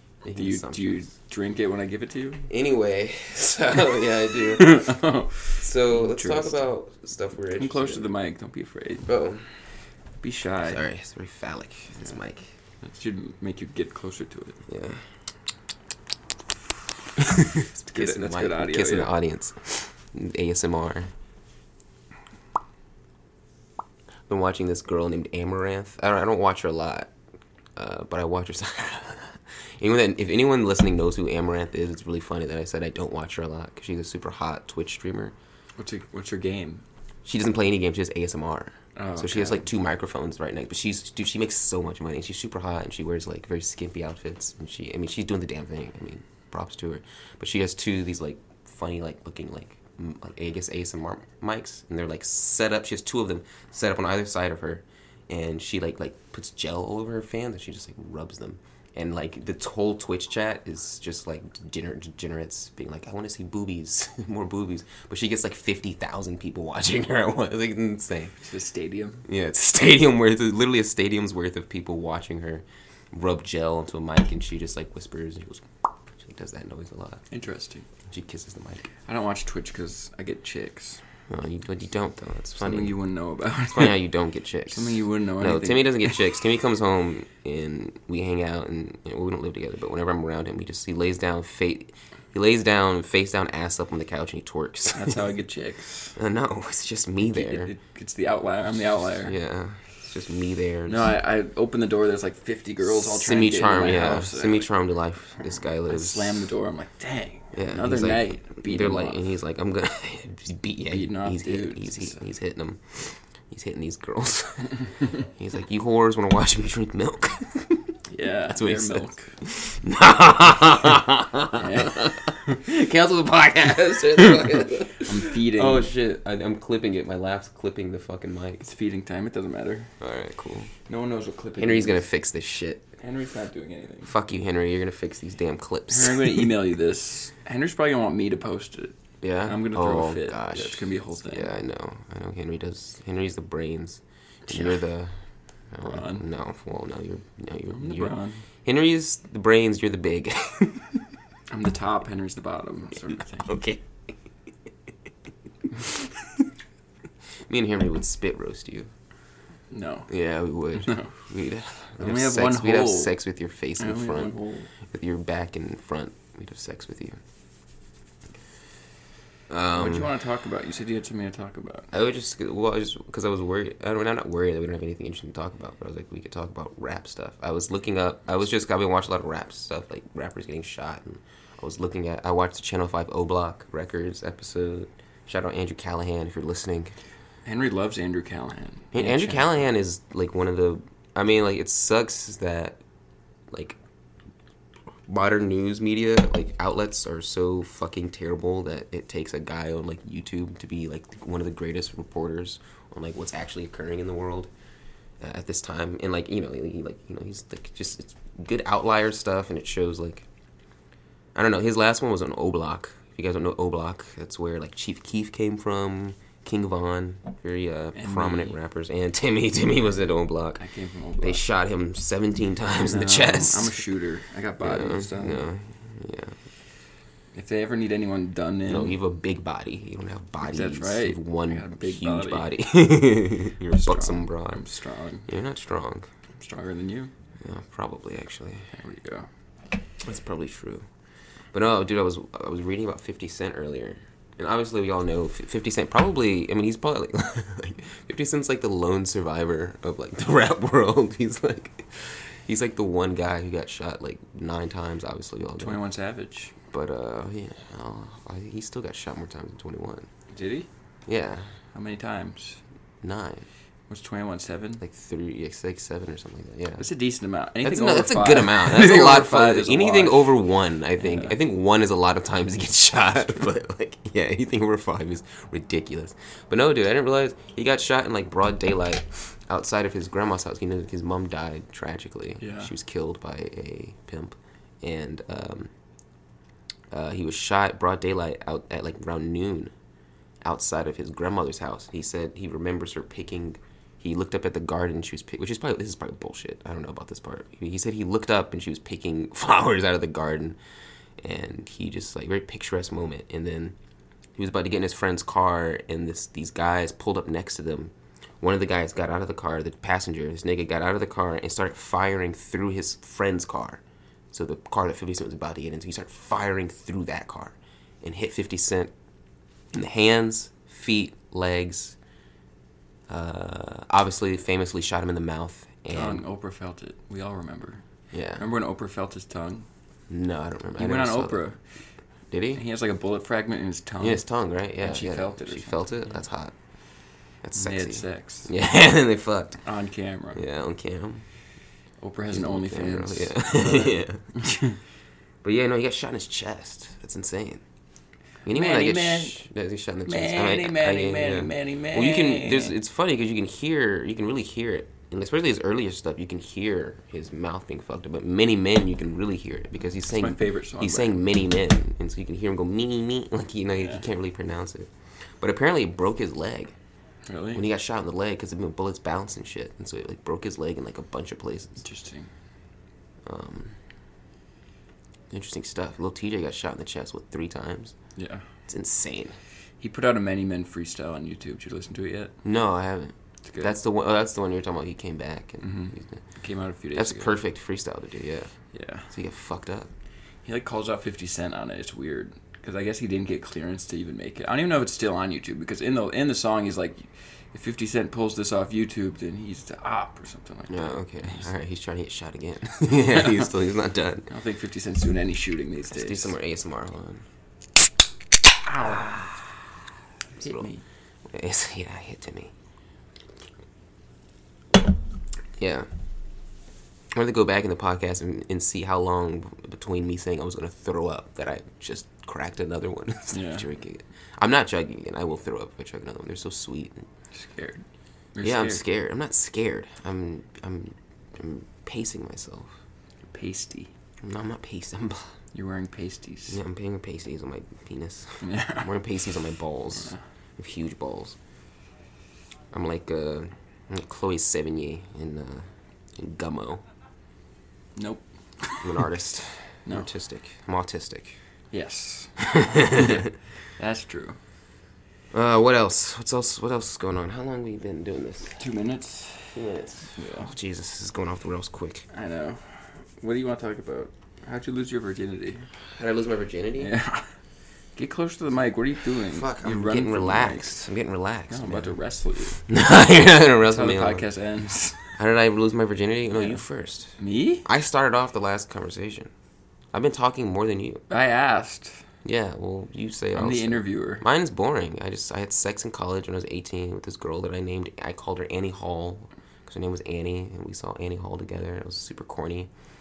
Do you do you drink it when I give it to you? Anyway, so yeah, I do. So let's talk Interesting. about stuff we're interested Come close to in. the mic. Don't be afraid. Oh, Be shy. sorry, it's very phallic. This mic. That should make you get closer to it. Yeah. That's good, Kissing that's the good mic, audio. Kissing yeah. the audience. ASMR. Been watching this girl named Amaranth. I don't, I don't watch her a lot, uh, but I watch her. some- anyone that, if anyone listening knows who Amaranth is, it's really funny that I said I don't watch her a lot because she's a super hot Twitch streamer. What's your, what's your game? She doesn't play any games. She has ASMR. Oh, so she has okay. like two microphones right next. But she's dude. She makes so much money. She's super hot, and she wears like very skimpy outfits. And she, I mean, she's doing the damn thing. I mean, props to her. But she has two of these like funny like looking like m- like I guess ASMR mics, and they're like set up. She has two of them set up on either side of her, and she like like puts gel all over her fans, and she just like rubs them. And like the whole Twitch chat is just like degener- degenerates being like, I want to see boobies, more boobies. But she gets like fifty thousand people watching her at once. Like it's insane. It's the stadium. Yeah, it's a stadium worth, literally a stadium's worth of people watching her rub gel into a mic, and she just like whispers and she goes, she like, does that noise a lot. Interesting. She kisses the mic. I don't watch Twitch because I get chicks. No, you, but you don't though. It's funny. Something you wouldn't know about. it's funny how you don't get chicks. Something you wouldn't know. No, anything. Timmy doesn't get chicks. Timmy comes home and we hang out, and you know, we don't live together. But whenever I'm around him, he just he lays down fa- he lays down face down, ass up on the couch, and he twerks. That's how I get chicks. Uh, no, it's just me there. It- it- it's the outlier. I'm the outlier. Yeah, it's just me there. No, I, I open the door. There's like 50 girls all trying to get in Semi-charm, my yeah, house. semi charm to life. This guy I lives. slam the door. I'm like, dang, Yeah, and another he's like- night. Beat they're him like, off. and he's like, I'm gonna he's beat yeah, Beating off he's hit, dudes. he's, hit, he's hitting them, he's hitting these girls. he's like, you whores want to watch me drink milk? yeah, that's what he their says. milk. Yeah. Cancel the podcast. I'm feeding. oh shit, I, I'm clipping it. My laugh's clipping the fucking mic. it's feeding time. It doesn't matter. All right, cool. No one knows what clipping. Henry's gonna is. fix this shit. Henry's not doing anything. Fuck you, Henry. You're gonna fix these damn clips. Henry, I'm gonna email you this. Henry's probably gonna want me to post it. yeah, I'm gonna throw a Oh, fit. Gosh, Yeah, it's gonna be a whole thing. Yeah, I know. I know Henry does. Henry's the brains. And You're the. no, Brawn. No, well, no, you're. No, you're. I'm the you're brawn. Henry's the brains. You're the big. I'm the top. Henry's the bottom. Sort of thing. okay. Me and Henry would spit roast you. No. Yeah, we would. No. We'd, we'd have only have sex. one we'd have hole. sex with your face I in only have one front, hole. with your back in front. We'd have sex with you. Um, what do you want to talk about? You said you had something to talk about. I would just well, I just because I was worried. I don't, I'm not worried that we don't have anything interesting to talk about, but I was like, we could talk about rap stuff. I was looking up. I was just I've been watching a lot of rap stuff, like rappers getting shot, and I was looking at. I watched the Channel Five O Block Records episode. Shout out Andrew Callahan if you're listening. Henry loves Andrew Callahan. And Yeah, Andrew check. Callahan is like one of the. I mean, like it sucks that, like, modern news media like outlets are so fucking terrible that it takes a guy on like YouTube to be like one of the greatest reporters on like what's actually occurring in the world uh, at this time. And like you know, he, like you know, he's like just it's good outlier stuff, and it shows like I don't know. His last one was on O Block. If you guys don't know O Block, that's where like Chief Keef came from, King Von, very uh, And prominent me. rappers, and Timmy. Timmy was at O Block. I came from old. They Block. shot him 17 times in No, the chest. I'm a shooter. I got bodies. Yeah, done. yeah, yeah. If they ever need anyone done in, No, you have a big body. You don't have bodies. right. You have one I got a big huge body. body. You're a strong. buxom I'm broad. strong. You're not strong. I'm stronger than you. Yeah, probably actually. There we go. That's probably true. But no, dude, I was I was reading about Fifty Cent earlier, and obviously we all know F- Fifty Cent. Probably, I mean, he's probably like Fifty Cent's like the lone survivor of like the rap world. He's like, he's like the one guy who got shot like nine times. Obviously, we all know. Twenty One Savage. But uh, yeah, oh, I- he still got shot more times than twenty one. Did he? Yeah, How many times? nine, Was twenty one seven? like three, like six, seven, or something like that. Yeah. That's a decent amount. Anything That's, over no, that's a five- good amount. That's a anything lot over of fun. is a Anything wash. over one, I think. Yeah. I think one is a lot of times he gets shot, but like, yeah, anything over five is ridiculous. But no, dude, I didn't realize he got shot in like broad daylight outside of his grandma's house. You know, his mom died tragically. Yeah. She was killed by a pimp, and um, uh, he was shot broad daylight out at like around noon outside of his grandmother's house. He said he remembers her picking. He looked up at the garden. She was pick, which is probably this is probably bullshit. I don't know about this part. He he said he looked up and she was picking flowers out of the garden, and he just like very picturesque moment. And then he was about to get in his friend's car, and this these guys pulled up next to them. One of the guys got out of the car. The passenger, this nigga, got out of the car and started firing through his friend's car. So the car that Fifty Cent was about to get into, he started firing through that car, and hit Fifty Cent in the hands, feet, legs. Uh, obviously, famously shot him in the mouth. Tongue. And Oprah felt it. We all remember. yeah, Remember when Oprah felt his tongue? no, I don't remember. He I went never on saw that. Oprah. Did he? He has like a bullet fragment in his tongue. Yeah, his tongue, right? Yeah. And she yeah. felt it or She something. felt it. Yeah. That's hot. That's They sexy. had sex Yeah, and then they fucked. on camera. Yeah, on cam. Oprah has an On camera, OnlyFans. Yeah. yeah. But yeah, no, he got shot in his chest. That's insane. Anyone Manny, that man. gets sh- that gets shot in the chest. I Manny, mean, I- Manny, I- Manny, yeah. Manny, Manny. Well, you can. There's, it's funny because you can hear, you can really hear it, and especially his earlier stuff. You can hear his mouth being fucked up. But many men, you can really hear it because he's saying my favorite song He's by saying many men, and so you can hear him go me me like you know you Yeah. can't really pronounce it. But apparently, it broke his leg really when he got shot in the leg because the bullets bounced and shit, and so it like broke his leg in like a bunch of places. interesting. Um, interesting stuff. Little TJ got shot in the chest what three times. Yeah. It's insane. He put out a Many Men freestyle on YouTube. Did you listen to it yet? No, I haven't. It's good. That's the one. Oh, that's the one you were talking about. He came back and he's it came out a few days That's ago. perfect freestyle to do, yeah. Yeah. So you get fucked up. He like calls out 50 Cent on it. It's weird because I guess he didn't get clearance to even make it. I don't even know if it's still on YouTube because in the in the song he's like, if 50 Cent pulls this off YouTube, then he's the op or something like No, that. okay. All right, he's trying to get shot again. yeah, he's still he's not done. I don't think 50 Cent's doing any shooting these days. Let's do some more ASMR on. Hit me. It's, yeah, hit to me. Yeah. I want to go back in the podcast and, and see how long b- between me saying I was going to throw up that I just cracked another one Yeah. drinking it. I'm not chugging it. I will throw up if I chug another one. They're so sweet. Scared. You're yeah, I'm scared. I'm not scared. I'm I'm I'm pacing myself. Pasty. No, I'm not pacing. I'm, You're wearing pasties. yeah, I'm putting pasties on my penis. Yeah. I'm wearing pasties on my balls. I have huge balls. I'm like uh, I'm like Chloe Sevigny in uh, in Gummo. Nope. I'm an artist. I'm No. Artistic. I'm autistic. Yes. That's true. Uh, what else? What's else? What else is going on? How long have we been doing this? Two minutes. Two minutes. Yeah. Oh Jesus, this is going off the rails quick. I know. What do you want to talk about? How'd you lose your virginity? Did I lose my virginity? Yeah. Get close to the mic. What are you doing? Fuck, You I'm run getting from the mic. relaxed. I'm getting relaxed. No, I'm man. about to wrestle you. No, you're not gonna That's wrestle how the me. on it. podcast ends. How did I lose my virginity? No, Yeah. you first. Me? I started off the last conversation. I've been talking more than you. I asked. Yeah, well, you say it. I'm I'll the say it. interviewer. Mine's boring. I just I had sex in college when I was 18 with this girl that I named. I called her Annie Hall because her name was Annie, and we saw Annie Hall together. It was super corny,